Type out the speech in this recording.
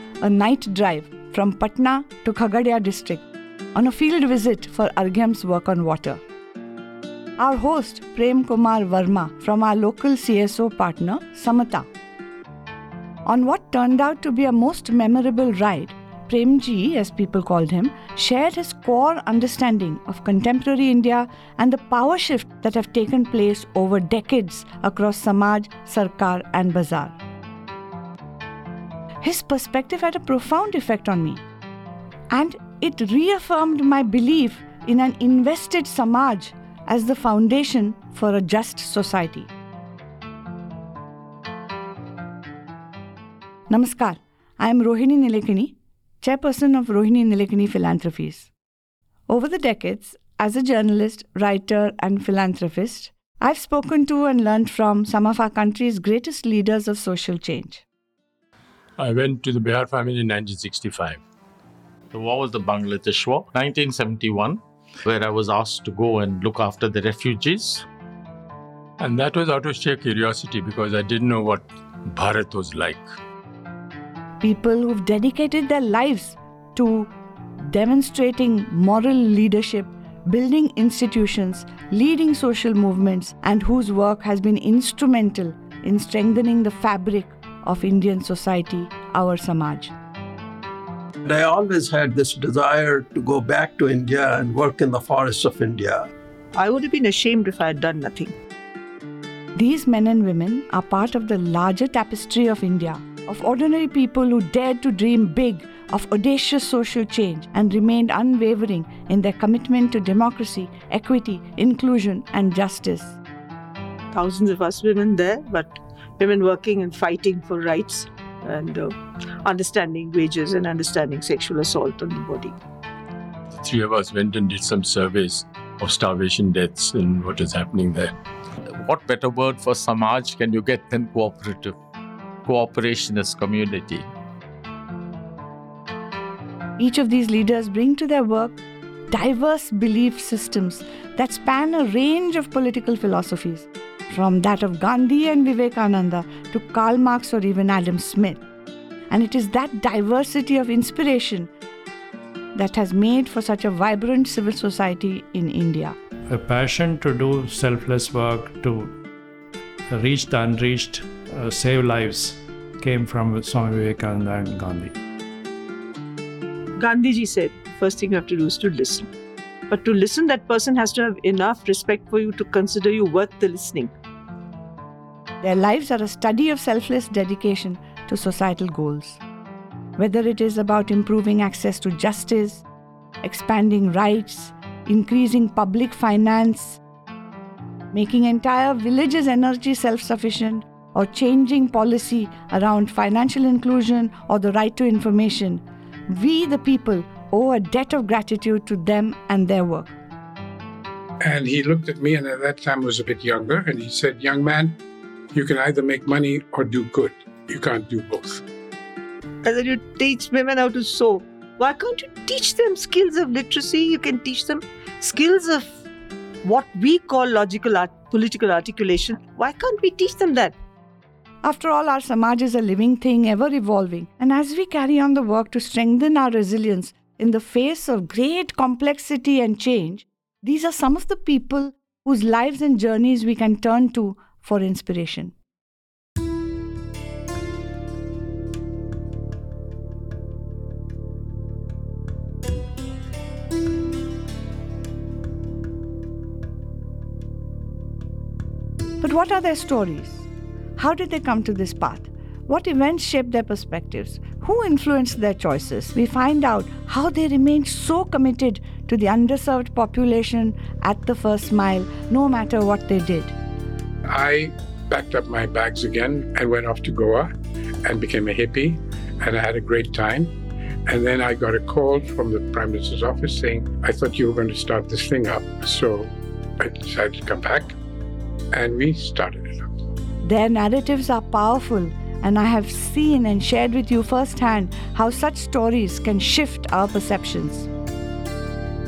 A night drive from Patna to Khagaria district on a field visit for Arghyam's work on water. Our host, Prem Kumar Verma from our local CSO partner, Samata. On what turned out to be a most memorable ride, Premji, as people called him, shared his core understanding of contemporary India and the power shift that have taken place over decades across Samaj, Sarkar, and Bazaar. His perspective had a profound effect on me, and it reaffirmed my belief in an invested Samaj as the foundation for a just society. Namaskar, I am Rohini Nilekani chairperson of Rohini Nilekani Philanthropies. Over the decades, as a journalist, writer, and philanthropist, I've spoken to and learned from some of our country's greatest leaders of social change. I went to the Bihar family in 1965. The war was the Bangladesh War, 1971, where I was asked to go and look after the refugees. And that was out of sheer curiosity because I didn't know what Bharat was like people who've dedicated their lives to demonstrating moral leadership, building institutions, leading social movements, and whose work has been instrumental in strengthening the fabric of Indian society, our Samaj. And I always had this desire to go back to India and work in the forests of India. I would have been ashamed if I had done nothing. These men and women are part of the larger tapestry of India of ordinary people who dared to dream big of audacious social change and remained unwavering in their commitment to democracy, equity, inclusion, and justice. Thousands of us women there, but women working and fighting for rights and uh, understanding wages and understanding sexual assault on the body. The three of us went and did some surveys of starvation deaths and what is happening there. What better word for Samaj can you get than cooperative? cooperation as community. Each of these leaders bring to their work diverse belief systems that span a range of political philosophies, from that of Gandhi and Vivekananda to Karl Marx or even Adam Smith. And it is that diversity of inspiration that has made for such a vibrant civil society in India. A passion to do selfless work, to reach the unreached, uh, save lives came from Swami Vivekananda and Gandhi. Gandhiji said, first thing you have to do is to listen. But to listen, that person has to have enough respect for you to consider you worth the listening. Their lives are a study of selfless dedication to societal goals. Whether it is about improving access to justice, expanding rights, increasing public finance, making entire villages energy self sufficient, or changing policy around financial inclusion or the right to information, we, the people, owe a debt of gratitude to them and their work. And he looked at me, and at that time I was a bit younger, and he said, Young man, you can either make money or do good. You can't do both. And then you teach women how to sew. Why can't you teach them skills of literacy? You can teach them skills of what we call logical art, political articulation. Why can't we teach them that? After all, our Samaj is a living thing, ever evolving. And as we carry on the work to strengthen our resilience in the face of great complexity and change, these are some of the people whose lives and journeys we can turn to for inspiration. But what are their stories? How did they come to this path? What events shaped their perspectives? Who influenced their choices? We find out how they remained so committed to the underserved population at the first mile, no matter what they did. I packed up my bags again and went off to Goa and became a hippie, and I had a great time. And then I got a call from the Prime Minister's office saying, I thought you were going to start this thing up. So I decided to come back, and we started it up. Their narratives are powerful, and I have seen and shared with you firsthand how such stories can shift our perceptions.